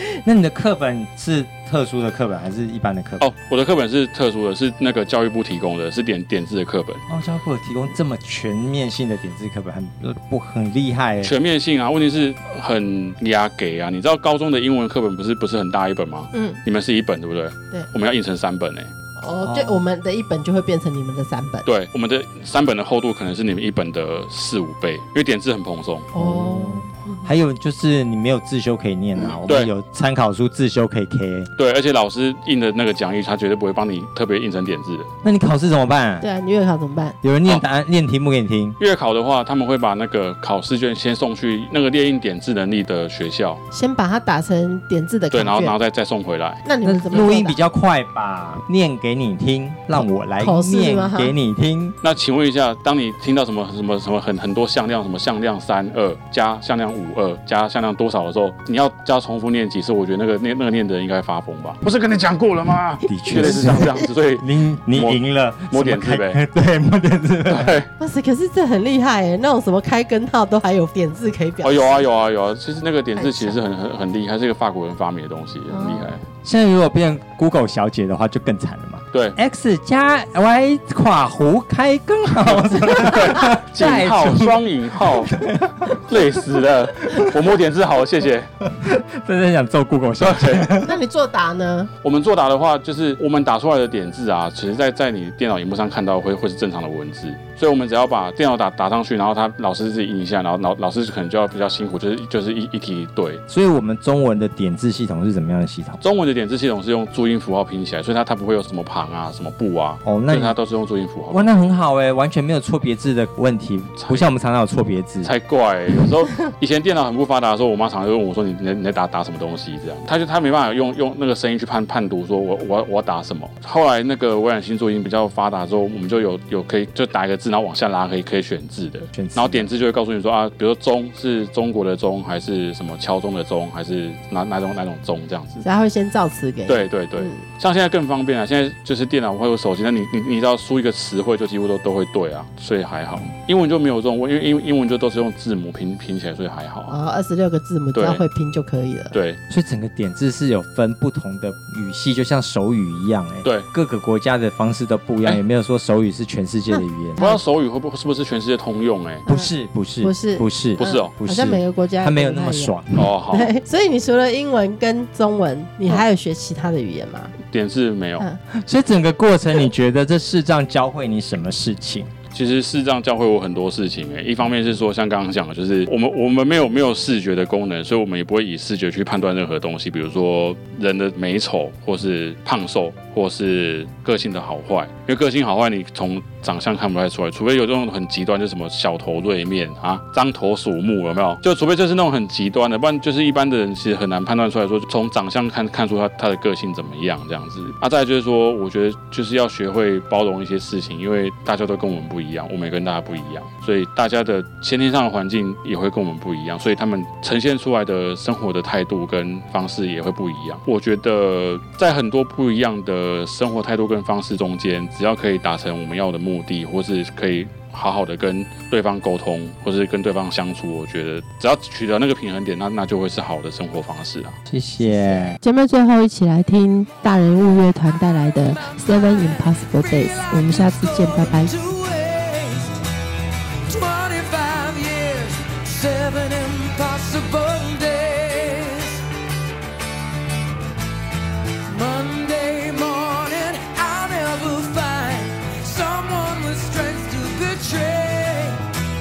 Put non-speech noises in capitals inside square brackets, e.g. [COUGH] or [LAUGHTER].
那你的课本是特殊的课本还是一般的课本？哦，我的课本是特殊的，是那个教育部提供的，是点点字的课本，哦，教育部有提供这么全面性的点字课本，很呃不很厉害耶。全面性啊。问题是很压给啊，你知道高中的英文课本不是不是很大一本吗？嗯，你们是一本对不对？对我们要印成三本哎、哦哦，就我们的一本就会变成你们的三本。对，我们的三本的厚度可能是你们一本的四五倍，因为点字很蓬松。哦，还有就是你没有自修可以念啊，我们嗯对有参考书自修可以 K。对，而且老师印的那个讲义，他绝对不会帮你特别印成点字的。那你考试怎么办？对啊，你月考怎么办？有人念答案、念题目给你听，月考的话，他们会把那个考试卷先送去那个列印点字能力的学校，先把它打成点字的对，感然后然后觉。再再送回来。那你那们怎么做录的音比较快吧？念给你听，让我来口试念吗给你听。那请问一下，当你听到什么什么什么很很多向量，什么向量三二加向量五二加向量多少的时候，你要加重复念几次？我觉得那个念那个念的人应该发疯吧？不是跟你讲过了吗？的确类似像这样子，所以你你摸赢了，摸什么点字开 [LAUGHS] 呗。对，摸点字。对。哇塞，可是这很厉害耶！那种什么开根号都还有点字可以表哦，示。有啊有啊有啊！其实那个点字其实是很很很厉害，是一个法国人发明的东西，很厉害。现在如果变 Google 小姐的话，就更惨了哦嘛。 [LAUGHS] 对， X 加 Y 跨弧开更好， [LAUGHS] 井再号出双引号，累死了！我摸点字好了，谢 [LAUGHS] 谢。真的想揍 Google 小姐。对，那你作答呢？我们作答的话，就是我们打出来的点字啊，其实在在你电脑荧幕上看到会会是正常的文字，所以我们只要把电脑打打上去，然后他老师自己印一下，然后老老师可能就要比较辛苦，就是就是一一题一对。所以我们中文的点字系统是怎么样的系统？中文的点字系统是用注音符号拼起来，所以它它不会有什么旁啊、什么不啊，哦，那所以你它都是用注音符号拼起来哇，那很好哎，完全没有错别字的问题，不像我们常常有错别字。才怪、有时候以前电脑很不发达的时候，我妈常常会问我说：“你你在你在打打什么东西？”这样，她就她没办法用用那个声音去判判读，说我我要我要打什么。后来那个微软新注音比较发达之后，我们就有有可以就打一个字，然后往下拉可以可以选字的，选字然后点字就会告诉你说啊，比如说钟是中国的钟，还是什么敲钟的钟，还是哪哪种哪种钟这样子。所以他会先造词给你。对对对，嗯像现在更方便啊！现在就是电脑会有手机，那你你你只要输一个词汇，就几乎都都会对啊，所以还好。英文就没有这种问，因为英英文就都是用字母拼拼起来，所以还好啊。哦，二十六个字母只对要会拼就可以了。对所以整个点字是有分不同的语系，就像手语一样哎。对。各个国家的方式都不一样，哎也没有说手语是全世界的语言。不知道手语会不会是不是全世界通用、欸？哎，不是不是嗯不是不是不是哦不好是像每个国家它没有那不么太一样。爽。[LAUGHS] 哦，好，对，所以你除了英文跟中文，你还有学其他的语言吗？点是没有。嗯所以整个过程，你觉得这视障教会你什么事情？其实视障教会我很多事情诶、一方面是说像刚刚讲的，就是我们我们没有没有视觉的功能，所以我们也不会以视觉去判断任何东西，比如说人的美丑，或是胖瘦，或是个性的好坏。因为个性好坏你从长相看不太出来，除非有这种很极端，就是什么小头锐面啊、獐头鼠目，有没有？就除非就是那种很极端的，不然就是一般的人其实很难判断出来说从长相看看出他他的个性怎么样这样子。啊，再来就是说，我觉得就是要学会包容一些事情，因为大家都跟我们不一样，我们也跟大家不一样，所以大家的先天上的环境也会跟我们不一样，所以他们呈现出来的生活的态度跟方式也会不一样。我觉得在很多不一样的生活态度跟方式中间，只要可以达成我们要的目的，或是可以好好的跟对方沟通，或是跟对方相处，我觉得只要取得那个平衡点，那那就会是好的生活方式啊。谢谢。节目最后一起来听大人物乐团带来的《Seven Impossible Days》，我们下次见，拜拜。 Twenty-five years, seven impossible days. Monday morning, I'll never find someone with strength to betray.